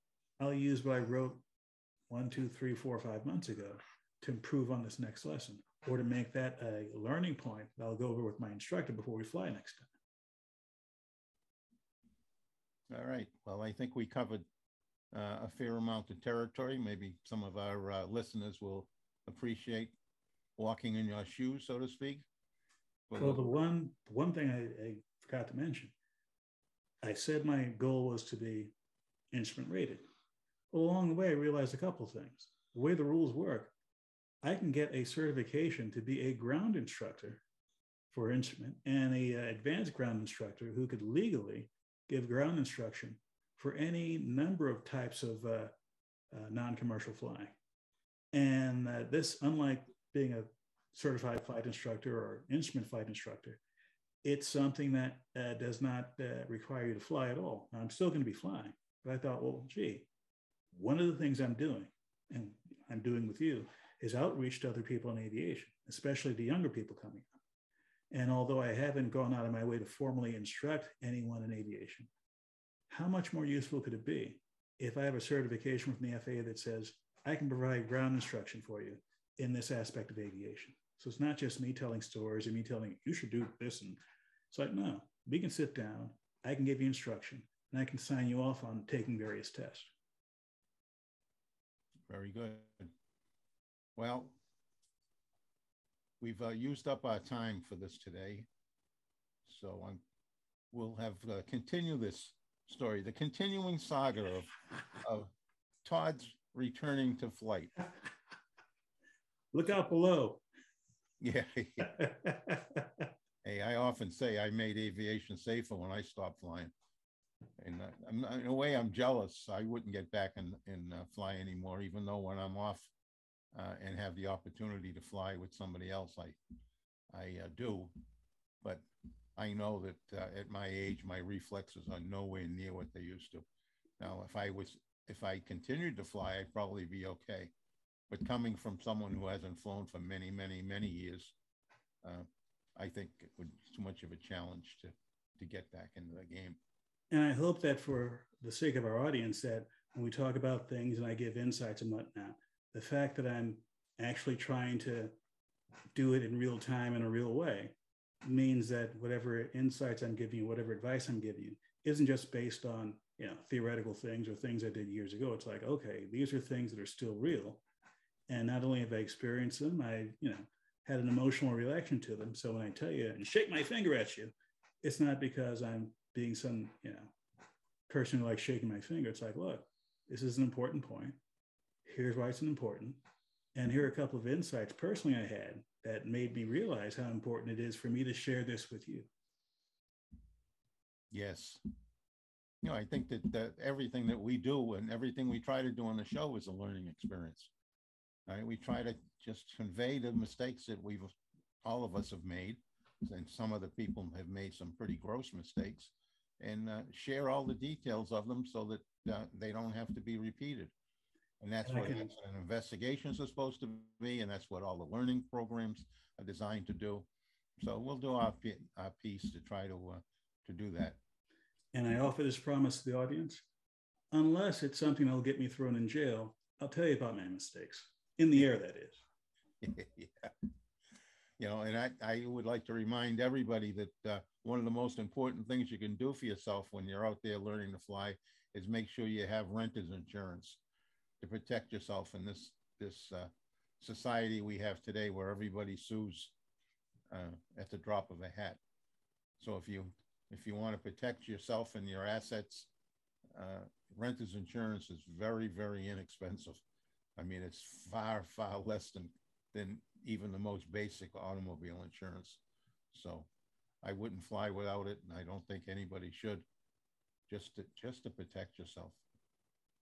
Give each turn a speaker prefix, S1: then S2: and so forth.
S1: I'll use what I wrote one, two, three, four, five months ago to improve on this next lesson or to make that a learning point that I'll go over with my instructor before we fly next
S2: time. All right. Well, I think we covered uh, a fair amount of territory. Maybe some of our uh, listeners will appreciate walking in your shoes, so to speak.
S1: Well, the one one thing I, I forgot to mention, I said my goal was to be instrument rated along the way, I realized a couple things. The way the rules work, I can get a certification to be a ground instructor for instrument and a uh, advanced ground instructor who could legally give ground instruction for any number of types of uh, uh, non-commercial flying. And uh, this, unlike being a certified flight instructor or instrument flight instructor, it's something that uh, does not uh, require you to fly at all. I'm still going to be flying, but I thought, well, gee, one of the things I'm doing, and I'm doing with you, is outreach to other people in aviation, especially the younger people coming up. And although I haven't gone out of my way to formally instruct anyone in aviation, how much more useful could it be if I have a certification from the FAA that says I can provide ground instruction for you in this aspect of aviation? So it's not just me telling stories and me telling you should do this. And it's like, no, we can sit down, I can give you instruction, and I can sign you off on taking various tests.
S2: Very good. Well, we've uh, used up our time for this today. So I'm, we'll have uh, continue this story, the continuing saga of, of Todd's returning to flight.
S1: Look out below.
S2: Yeah. hey, I often say I made aviation safer when I stopped flying and I'm, in a way, I'm jealous. I wouldn't get back and, and uh, fly anymore, even though when I'm off uh, and have the opportunity to fly with somebody else, I, I uh, do. But I know that uh, at my age, my reflexes are nowhere near what they used to. Now, if I was, if I continued to fly, I'd probably be okay. But coming from someone who hasn't flown for many, many, many years, uh, I think it would be too much of a challenge to to get back into the game.
S1: And I hope that for the sake of our audience, that when we talk about things and I give insights and whatnot, the fact that I'm actually trying to do it in real time in a real way means that whatever insights I'm giving you, whatever advice I'm giving you, isn't just based on you know theoretical things or things I did years ago. It's like, okay, these are things that are still real. And not only have I experienced them, I, you know, had an emotional reaction to them. So when I tell you and shake my finger at you, it's not because I'm being some, you know, person who likes shaking my finger. It's like, look, this is an important point. here's why it's important. And here are a couple of insights personally I had that made me realize how important it is for me to share this with you.
S2: Yes. You know, I think that, that everything that we do and everything we try to do on the show is a learning experience. Right? We try to just convey the mistakes that we've all of us have made, and some of the people have made some pretty gross mistakes, and uh, share all the details of them so that uh, they don't have to be repeated. And that's what
S1: Okay.
S2: accident investigations are supposed to be, and that's what all the learning programs are designed to do. So we'll do our, our piece to try to uh, to do that.
S1: And I offer this promise to the audience unless it's something that'll get me thrown in jail, I'll tell you about my mistakes in the air, that is.
S2: yeah. You know, and I, I would like to remind everybody that uh, one of the most important things you can do for yourself when you're out there learning to fly is make sure you have renter's insurance to protect yourself in this this uh, society we have today, where everybody sues uh, at the drop of a hat. So if you if you want to protect yourself and your assets, uh, renter's insurance is very very inexpensive. I mean, it's far, far less than than even the most basic automobile insurance. So I wouldn't fly without it, and I don't think anybody should. Just to just to protect yourself.